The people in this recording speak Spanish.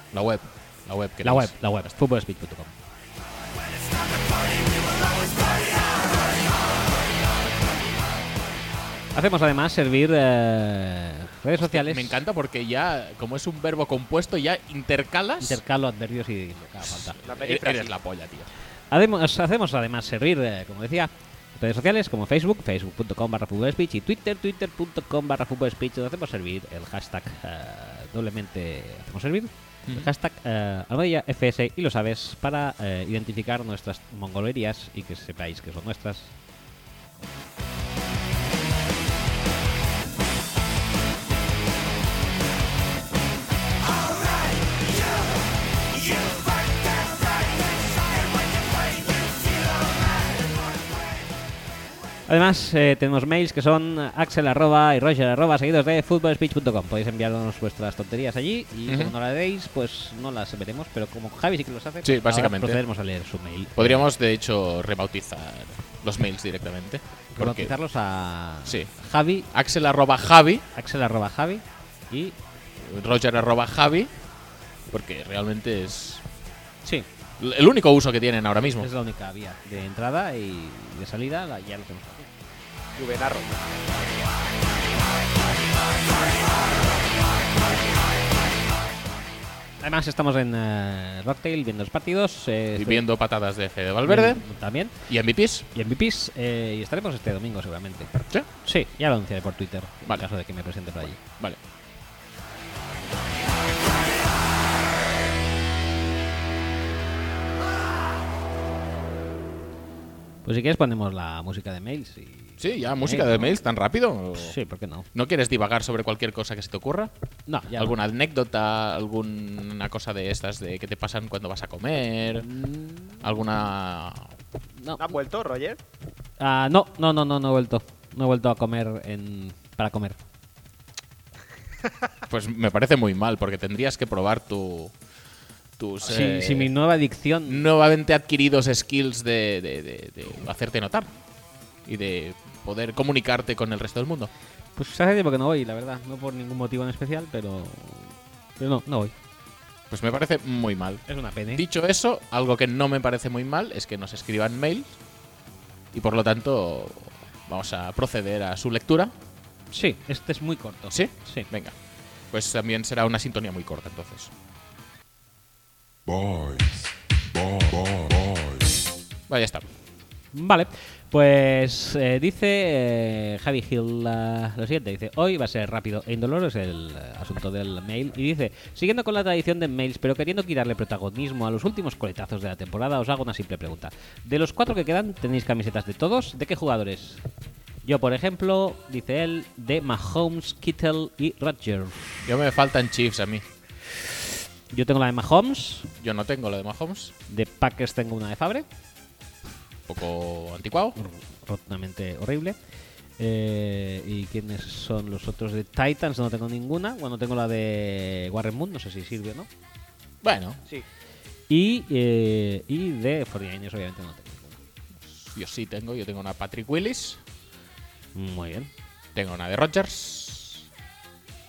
La web. La web. que La tenéis. web, la web, footballspeech.com. Hacemos además servir eh, redes sociales. Me encanta porque ya, como es un verbo compuesto, ya intercalas. Intercalo adverbios y lo que haga falta. La E- perífrasis. Eres la polla, tío. Además, hacemos además servir, eh, como decía, redes sociales como Facebook, facebook.com barra Fútbol speech y Twitter, twitter.com barra Fútbol speech, donde hacemos servir el hashtag, eh, doblemente hacemos servir, el Ujú. hashtag eh, Almohadilla FS y lo sabes para eh, identificar nuestras mongolerías y que sepáis que son nuestras. Además, eh, tenemos mails que son axel arroba y roger arroba, seguidos de footballspeech.com. Podéis enviarnos vuestras tonterías allí y Ujú. como no la deis, pues no las veremos, pero como Javi sí que los hace, Sí, ahora básicamente. procederemos a leer su mail. Podríamos, de hecho, rebautizar los mails directamente. Porque Rebautizarlos a Sí. Javi, Axel arroba Javi, axel arroba Javi y... Roger arroba Javi, porque realmente es Sí, l- el único uso que tienen ahora mismo. es la única vía de entrada y de salida, la- ya lo tenemos aquí. Juvenarro. Además, estamos en eh, Rocktail viendo los partidos. eh, Y estoy- viendo patadas de Fede Valverde Mm. También. y MVPs. Y en VPs, eh, y estaremos este domingo seguramente. Sí, Sí, ya lo anunciaré por Twitter, Vale. en caso de que me presente por allí. vale. Pues si quieres ponemos la música de mails y... Sí, ya música de ¿no? mails tan rápido. Sí, ¿por qué no? ¿No quieres divagar sobre cualquier cosa que se te ocurra? No, ya no. ¿Alguna anécdota? ¿Alguna cosa de estas de que te pasan cuando vas a comer? ¿Alguna...? Mm, No. ¿No ¿Has vuelto, Roger? Ah, no, no, no, no, no he vuelto. No he vuelto a comer en... para comer. Pues me parece muy mal porque tendrías que probar tu... Tus, Si, eh, si mi nueva adicción... nuevamente adquiridos skills de, de- de- de hacerte notar y de poder comunicarte con el resto del mundo. Pues hace tiempo que no voy, la verdad. No por ningún motivo en especial, pero... Pero no, no voy. Pues me parece muy mal. Es una pena. ¿eh? Dicho eso, algo que no me parece muy mal es que nos escriban mails y por lo tanto vamos a proceder a su lectura. Sí, este es muy corto. ¿Sí? Sí. Venga. Pues también será una sintonía muy corta entonces. Boys. Boy, boy, boys. Vale, ya está. Vale, pues eh, dice eh, Javi Hill ah, lo siguiente, dice, hoy va a ser rápido e indoloro, es el eh, asunto del mail, y dice, siguiendo con la tradición de mails, pero queriendo quitarle protagonismo a los últimos coletazos de la temporada, os hago una simple pregunta. De los cuatro que quedan, ¿tenéis camisetas de todos? ¿De qué jugadores? Yo, por ejemplo, dice él, de Mahomes, Kittle y Rodgers. Yo me faltan Chiefs a mí. Yo tengo la de Mahomes, Yo no tengo lo de Mahomes. de Packers tengo una de Fabre. Un poco anticuado. rotundamente horrible. Eh, ¿Y quiénes son los otros de Titans? No tengo ninguna. Bueno, tengo la de Warren Moon, no sé si sirve o no. Bueno, Sí. Y, eh, y de 49ers, obviamente, no tengo ninguna. yo sí tengo. Yo tengo una Patrick Willis, Muy bien. tengo una de Rodgers